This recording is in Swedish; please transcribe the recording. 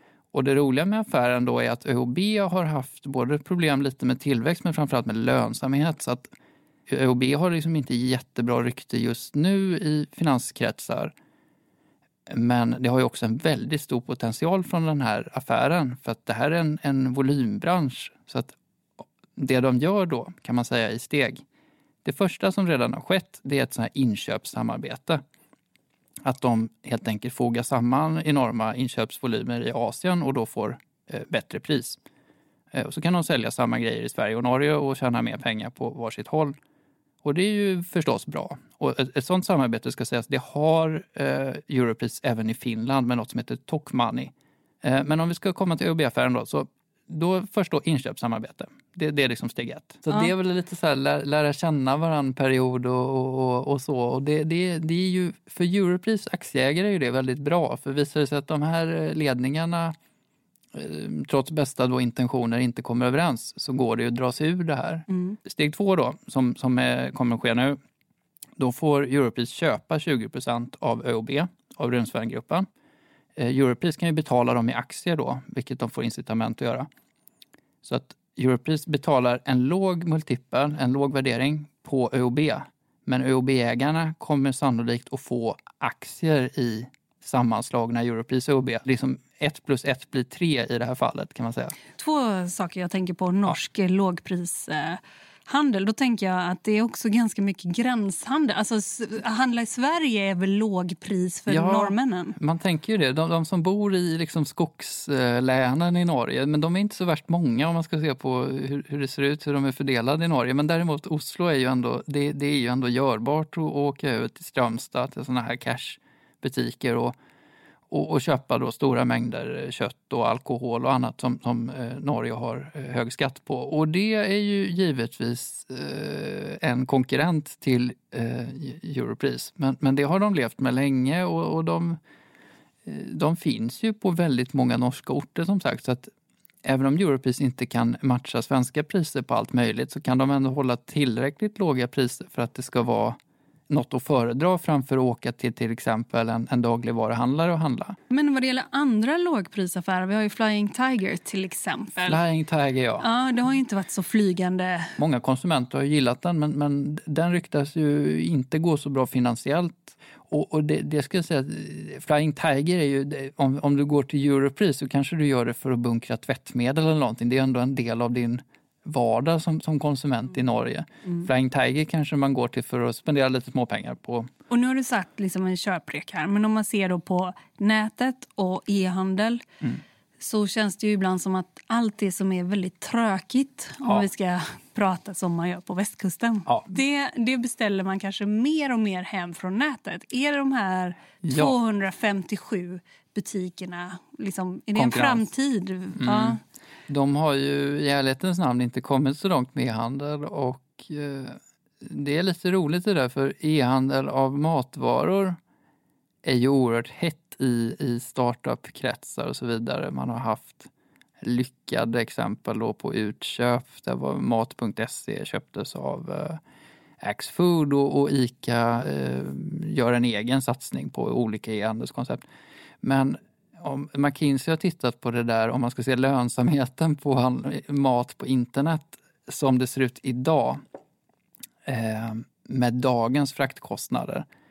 Och det roliga med affären då är att ÖoB har haft både problem lite med tillväxt men framförallt med lönsamhet. Så att ÖoB har liksom inte jättebra rykte just nu i finanskretsar. Men det har ju också en väldigt stor potential från den här affären för att det här är en, en volymbransch. Så att det de gör då kan man säga i steg. Det första som redan har skett det är ett sånt här inköpssamarbete. Att de helt enkelt fogar samman enorma inköpsvolymer i Asien och då får eh, bättre pris. Eh, och så kan de sälja samma grejer i Sverige och Norge och tjäna mer pengar på varsitt håll. Och det är ju förstås bra. Och ett, ett sådant samarbete ska sägas, det har eh, Europris även i Finland med något som heter Tokmanni. Eh, men om vi ska komma till ÖoB-affären då, så då först då inköpssamarbete. Det, det är liksom steg ett. Så ja. det är väl lite så här, lä, lära känna varandra period och, och, och, så. Och det, det, det är ju, för Europris aktieägare är ju det väldigt bra. För visar det sig att de här ledningarna trots bästa då intentioner inte kommer överens så går det ju att dra sig ur det här. Mm. Steg två då, som, som är, kommer att ske nu, då får Europris köpa 20% av ÖoB, av Runsvärngruppen. Eh, Europris kan ju betala dem i aktier då, vilket de får incitament att göra. Så att Europris betalar en låg multipel, en låg värdering på ÖoB. Men ÖoB-ägarna kommer sannolikt att få aktier i sammanslagna Europris ÖoB. Liksom ett plus ett blir tre i det här fallet kan man säga. Två saker jag tänker på. Norsk ja. lågpris eh, handel, då tänker jag att det är också ganska mycket gränshandel. Alltså handla i Sverige är väl lågpris för ja, norrmännen? Man tänker ju det. De, de som bor i liksom skogslänen i Norge, men de är inte så värst många om man ska se på hur, hur det ser ut, hur de är fördelade i Norge. Men däremot Oslo är ju ändå, det, det är ju ändå görbart att åka ut till Strömstad till sådana här butiker och och, och köpa då stora mängder eh, kött och alkohol och annat som, som eh, Norge har eh, hög skatt på. Och det är ju givetvis eh, en konkurrent till eh, e- Europris. Men, men det har de levt med länge och, och de, eh, de finns ju på väldigt många norska orter som sagt. Så att även om Europris inte kan matcha svenska priser på allt möjligt så kan de ändå hålla tillräckligt låga priser för att det ska vara något att föredra framför att åka till till exempel en, en dagligvaruhandlare och handla. Men vad det gäller andra lågprisaffärer, vi har ju Flying Tiger till exempel. Flying Tiger ja. Ja, det har ju inte varit så flygande. Många konsumenter har gillat den men, men den ryktas ju inte gå så bra finansiellt. Och, och det, det ska jag säga, Flying Tiger är ju, om, om du går till Europris så kanske du gör det för att bunkra tvättmedel eller någonting. Det är ändå en del av din vardag som, som konsument i Norge. Mm. Flying Tiger kanske man går till för att spendera lite småpengar på. Och nu har du satt liksom en köprek här, men om man ser då på nätet och e-handel mm. så känns det ju ibland som att allt det som är väldigt trökigt, ja. om vi ska prata som man gör på västkusten, ja. det, det beställer man kanske mer och mer hem från nätet. Är det de här ja. 257 butikerna, liksom, är det en framtid? Mm. De har ju i ärlighetens namn inte kommit så långt med e-handel och eh, det är lite roligt det där för e-handel av matvaror är ju oerhört hett i, i startup-kretsar och så vidare. Man har haft lyckade exempel då på utköp. Där var Mat.se köptes av eh, Axfood och, och ICA eh, gör en egen satsning på olika e-handelskoncept. Men om McKinsey har tittat på det där, om man ska se lönsamheten på mat på internet som det ser ut idag eh, med dagens fraktkostnader